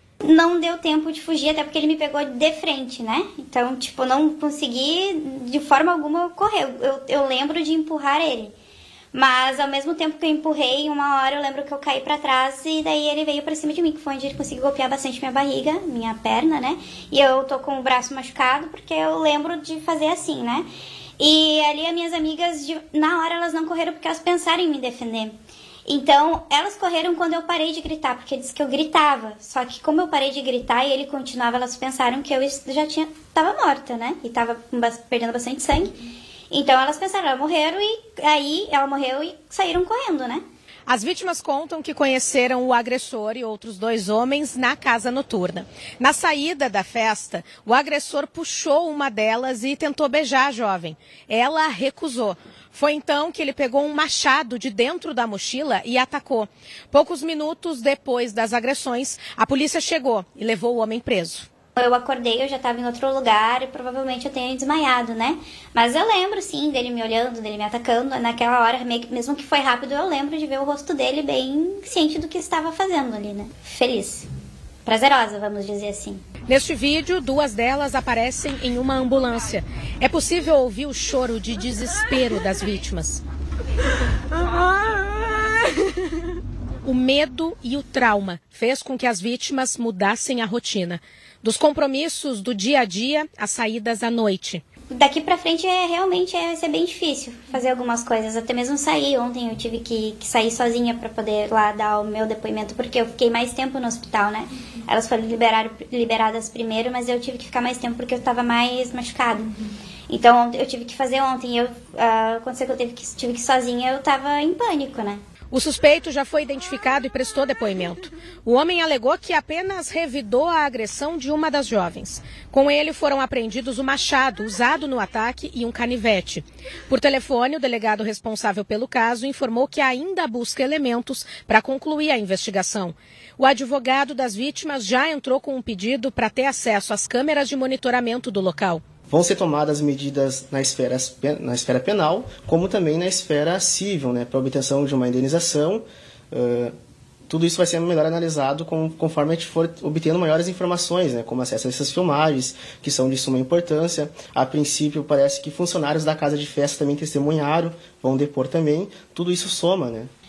Não deu tempo de fugir, até porque ele me pegou de frente, né? Então, tipo, não consegui de forma alguma correr. Eu, eu lembro de empurrar ele. Mas ao mesmo tempo que eu empurrei, uma hora eu lembro que eu caí para trás e daí ele veio para cima de mim, que foi onde ele conseguiu golpear bastante minha barriga, minha perna, né? E eu tô com o braço machucado porque eu lembro de fazer assim, né? E ali as minhas amigas, na hora elas não correram porque elas pensaram em me defender. Então, elas correram quando eu parei de gritar, porque disse que eu gritava. Só que como eu parei de gritar e ele continuava, elas pensaram que eu já tinha tava morta, né? E tava perdendo bastante sangue. Então elas pensaram, elas morreram e aí ela morreu e saíram correndo, né? As vítimas contam que conheceram o agressor e outros dois homens na casa noturna. Na saída da festa, o agressor puxou uma delas e tentou beijar a jovem. Ela recusou. Foi então que ele pegou um machado de dentro da mochila e atacou. Poucos minutos depois das agressões, a polícia chegou e levou o homem preso. Eu acordei, eu já estava em outro lugar e provavelmente eu tenha desmaiado, né? Mas eu lembro, sim, dele me olhando, dele me atacando. Naquela hora, mesmo que foi rápido, eu lembro de ver o rosto dele bem ciente do que estava fazendo ali, né? Feliz. Prazerosa, vamos dizer assim. Neste vídeo, duas delas aparecem em uma ambulância. É possível ouvir o choro de desespero das vítimas. O medo e o trauma fez com que as vítimas mudassem a rotina dos compromissos do dia a dia às saídas à noite. Daqui para frente é realmente é, ser bem difícil fazer algumas coisas, até mesmo sair. Ontem eu tive que, que sair sozinha para poder lá dar o meu depoimento, porque eu fiquei mais tempo no hospital, né? Elas foram liberar, liberadas primeiro, mas eu tive que ficar mais tempo porque eu estava mais machucada. Então eu tive que fazer ontem. Eu, uh, aconteceu que eu tive que, tive que ir sozinha, eu estava em pânico, né? O suspeito já foi identificado e prestou depoimento. O homem alegou que apenas revidou a agressão de uma das jovens. Com ele foram apreendidos o machado usado no ataque e um canivete. Por telefone, o delegado responsável pelo caso informou que ainda busca elementos para concluir a investigação. O advogado das vítimas já entrou com um pedido para ter acesso às câmeras de monitoramento do local vão ser tomadas medidas na esfera, na esfera penal, como também na esfera civil, né, para obtenção de uma indenização. Uh, tudo isso vai ser melhor analisado com, conforme a gente for obtendo maiores informações, né, como acesso a essas filmagens, que são de suma importância. A princípio, parece que funcionários da casa de festa também testemunharam, vão depor também. Tudo isso soma, né?